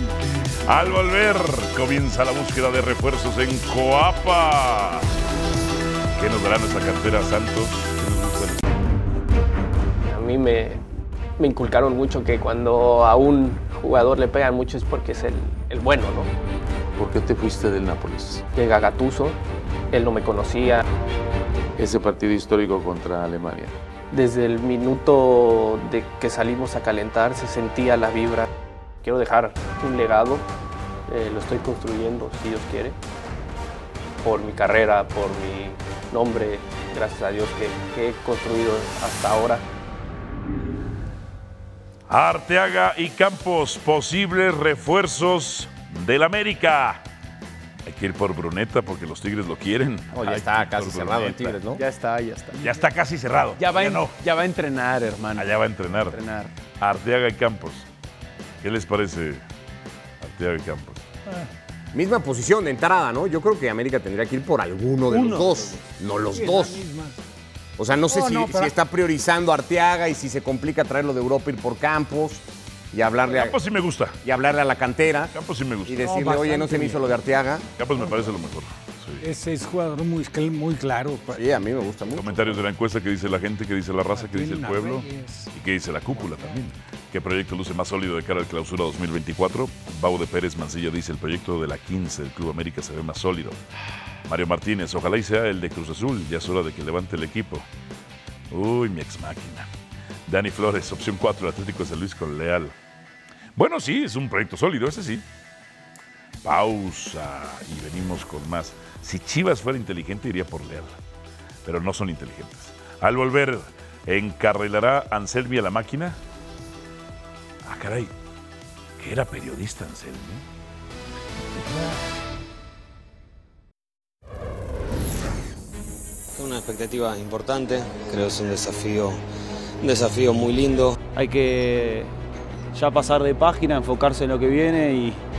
Al volver, comienza la búsqueda de refuerzos en Coapa. ¿Qué nos dará nuestra cartera Santos? A mí me, me inculcaron mucho que cuando a un jugador le pegan mucho es porque es el, el bueno, ¿no? ¿Por qué te fuiste del Nápoles? Llega Gattuso, él no me conocía. Ese partido histórico contra Alemania. Desde el minuto de que salimos a calentar se sentía la vibra. Quiero dejar un legado, eh, lo estoy construyendo si Dios quiere, por mi carrera, por mi nombre, gracias a Dios que, que he construido hasta ahora. Arteaga y Campos, posibles refuerzos del América. Hay que ir por Bruneta porque los Tigres lo quieren. Oh, ya Hay está casi cerrado el. Tigres, ¿no? Ya está, ya está. Ya está casi cerrado. Ya va, Ya en- no. ya va a entrenar, hermano. Allá va a entrenar. entrenar. Arteaga y Campos. ¿Qué les parece Arteaga y Campos? Misma posición de entrada, ¿no? Yo creo que América tendría que ir por alguno de Uno. los dos, no los Sí, dos. O sea, no sé No, si, no, pero- si está priorizando a Arteaga y si se complica traerlo de Europa, ir por Campos y hablarle, a, Campos sí me gusta. y hablarle a la cantera Campos sí me gusta. y decirle, No, oye, no se me hizo lo de Arteaga. Campos me parece lo mejor. Sí. Ese es jugador muy, muy claro. Sí, a mí me gusta mucho. Comentarios de la encuesta que dice la gente, que dice la raza, que dice el pueblo y que dice la cúpula también. ¿Qué proyecto luce más sólido de cara al clausura 2024? Bau de Pérez Mancilla dice el proyecto de la 15 del Club América se ve más sólido. Mario Martínez, ojalá y sea el de Cruz Azul, ya es hora de que levante el equipo. Uy, mi ex máquina. Dani Flores, opción 4, Atlético de San Luis con Leal. Bueno, sí, es un proyecto sólido, ese sí. Pausa y venimos con más. Si Chivas fuera inteligente, iría por Leal, pero no son inteligentes. Al volver, ¿encarrilará Anselmi a la máquina? Ah, caray, que era periodista Anselmi. Es una expectativa importante, creo que es un desafío, un desafío muy lindo. Hay que ya pasar de página, enfocarse en lo que viene y,